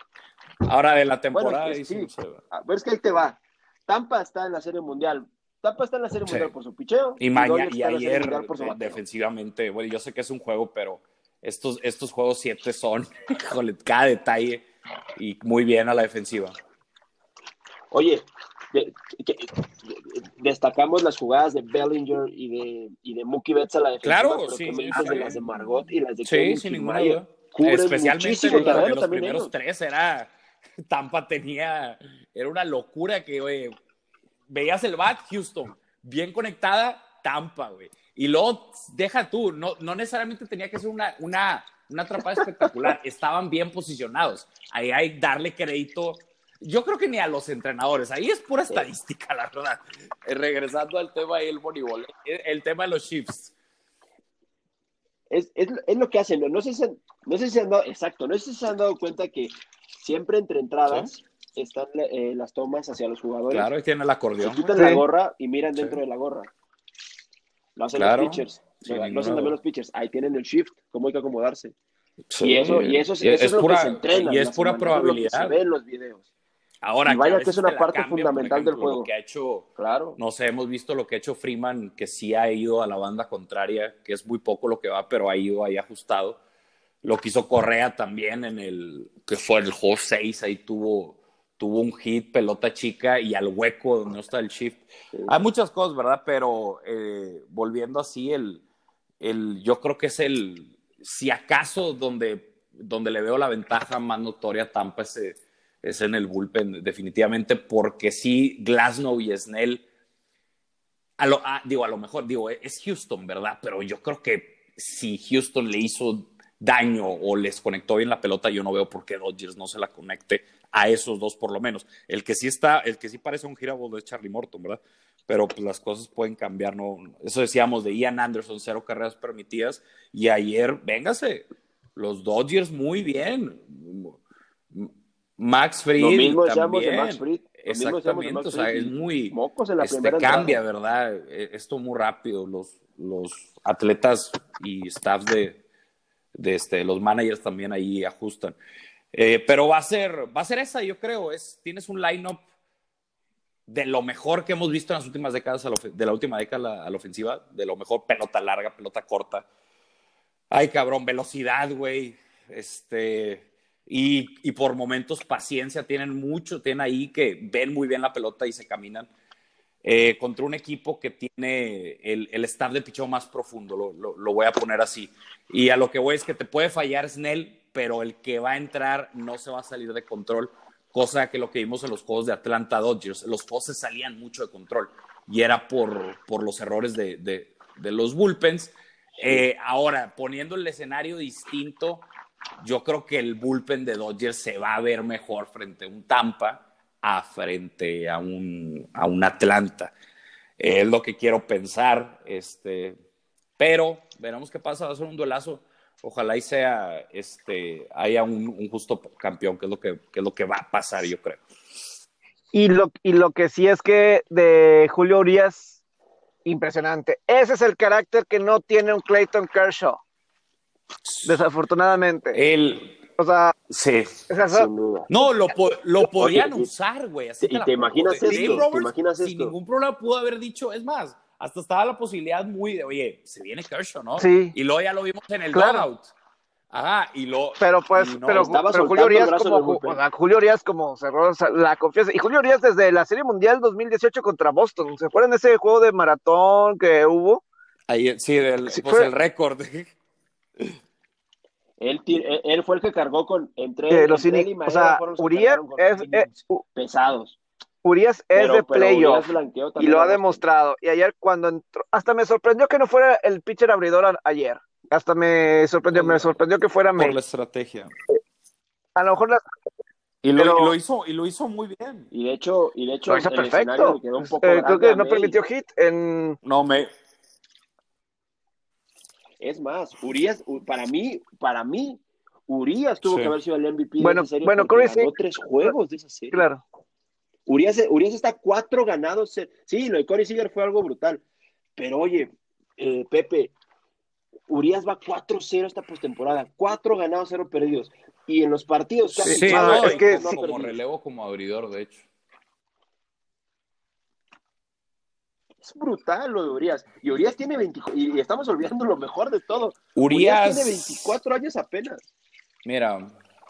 Ahora de la Bueno, temporada, es y que sí. A ver, es que ahí te va. Tampa está en la Serie Mundial. Tampa está en la Serie. Mundial por su picheo. Y, mañana y la Serie ayer, Mundial por su eh, defensivamente, bueno, yo sé que es un juego, pero estos, estos juegos 7 son, híjole, cada detalle y muy bien a la defensiva. Oye, de- que- de- destacamos las jugadas de Bellinger y de, y de Mookie Betts a la defensiva. Claro, pero sí, ¿qué me sí, dices sí. de las de Margot y las de Sí, Kevin sin ninguna duda. Especialmente los, los primeros tres era Tampa tenía, era una locura que, oye, veías el bat, Houston, bien conectada, Tampa, güey. Y luego, deja tú, no, no necesariamente tenía que ser una, una, una atrapada espectacular, estaban bien posicionados. Ahí hay darle crédito. Yo creo que ni a los entrenadores, ahí es pura estadística, la verdad. Eh, regresando al tema del voleibol, el, el tema de los shifts. Es, es, es, lo que hacen, no, no, sé si, no sé si se han dado, exacto, no sé si se han dado cuenta que siempre entre entradas ¿Sí? están eh, las tomas hacia los jugadores. Claro, y tienen el acordeón. Se quitan sí. la gorra y miran dentro sí. de la gorra. Lo hacen claro. los pitchers. Sí, lo hacen también los pitchers. Ahí tienen el shift, cómo hay que acomodarse. y eso, y eso, y eso es, es, pura, lo que se entrena. Y es pura semana, probabilidad. Es se ve en los videos. Ahora, y vaya que, que es una parte cambia, fundamental ejemplo, del juego. Lo que ha hecho, claro. no sé, hemos visto lo que ha hecho Freeman, que sí ha ido a la banda contraria, que es muy poco lo que va, pero ha ido ahí ajustado. Lo que hizo Correa también en el, que fue el juego 6, ahí tuvo, tuvo un hit, pelota chica y al hueco donde no está el shift. Sí. Hay muchas cosas, ¿verdad? Pero eh, volviendo así, el, el, yo creo que es el, si acaso donde, donde le veo la ventaja más notoria a Tampa es, es en el bullpen, definitivamente, porque sí, Glasnow y Snell, a lo, a, digo, a lo mejor, digo, es Houston, ¿verdad? Pero yo creo que si Houston le hizo daño o les conectó bien la pelota, yo no veo por qué Dodgers no se la conecte a esos dos por lo menos. El que sí está, el que sí parece un girable es Charlie Morton, ¿verdad? Pero pues las cosas pueden cambiar, ¿no? Eso decíamos de Ian Anderson, cero carreras permitidas, y ayer, véngase, los Dodgers muy bien. Max Fried Lo mismo también. de Max Fried. Exactamente, Max o sea, es muy... Mocos en la este, cambia, entrada. ¿verdad? E, Esto muy rápido, los, los atletas y staffs de, de este, los managers también ahí ajustan. Eh, pero va a ser, va a ser esa, yo creo. Es, tienes un lineup de lo mejor que hemos visto en las últimas décadas, de la última década a la ofensiva, de lo mejor pelota larga, pelota corta. Ay, cabrón, velocidad, güey. Este, y, y, por momentos paciencia, tienen mucho, tienen ahí que ven muy bien la pelota y se caminan. Eh, contra un equipo que tiene el, el staff de pichón más profundo, lo, lo, lo, voy a poner así. Y a lo que voy es que te puede fallar Snell, pero el que va a entrar no se va a salir de control, cosa que lo que vimos en los juegos de Atlanta Dodgers, los juegos se salían mucho de control y era por, por los errores de, de, de los bullpens. Eh, ahora, poniendo el escenario distinto, yo creo que el bullpen de Dodgers se va a ver mejor frente a un Tampa a frente a un, a un Atlanta. Eh, es lo que quiero pensar, este, pero veremos qué pasa, va a ser un duelazo. Ojalá y sea, este, haya un, un justo campeón, que es, lo que, que es lo que va a pasar, yo creo. Y lo, y lo que sí es que de Julio Urias, impresionante. Ese es el carácter que no tiene un Clayton Kershaw. Desafortunadamente. El, o sea, sí, sin duda. No, lo, po lo podían Oye, usar, güey. Y te, te imaginas esto, Roberts, te imaginas sin esto. ningún problema pudo haber dicho, es más, hasta estaba la posibilidad muy de, oye, se viene Kershaw, ¿no? Sí. Y luego ya lo vimos en el claro. dugout. Ajá, y lo. Pero pues, no, pero, pero Julio Urias como, o sea, Julio Urias como cerró la confianza. Y Julio Urias desde la Serie Mundial 2018 contra Boston. ¿Se acuerdan de ese juego de maratón que hubo? Ahí, sí, del, sí, pues fue... el récord. Él, él, fue el que cargó con entre, eh, los entre él y Maeda, O sea, Urias es, es, pesados. Urias es pero, de playoff y lo ha demostrado. Y ayer cuando entró, hasta me sorprendió que no fuera el pitcher abridor a, ayer. Hasta me sorprendió, me sorprendió que fuera Por May. la estrategia. A lo mejor la... Y lo, pero... y lo, hizo y lo hizo muy bien. Y de hecho, y de hecho lo hizo perfecto. Quedó un poco eh, creo que no permitió hit en No, me es más, Urias, para mí, para mí, Urias tuvo sí. que haber sido el MVP bueno, de esa serie bueno, sí. ganó tres juegos de esa serie. Claro. Urias, Urias está cuatro ganados. Sí, lo de Corey Seager fue algo brutal. Pero oye, eh, Pepe, Urias va 4-0 esta postemporada. Cuatro ganados, cero perdidos. Y en los partidos sí, no, es que como perdidos. relevo, como abridor, de hecho. Es brutal lo de Urias. Y Urias tiene 20, y estamos olvidando lo mejor de todo. Urias, Urias tiene 24 años apenas. Mira.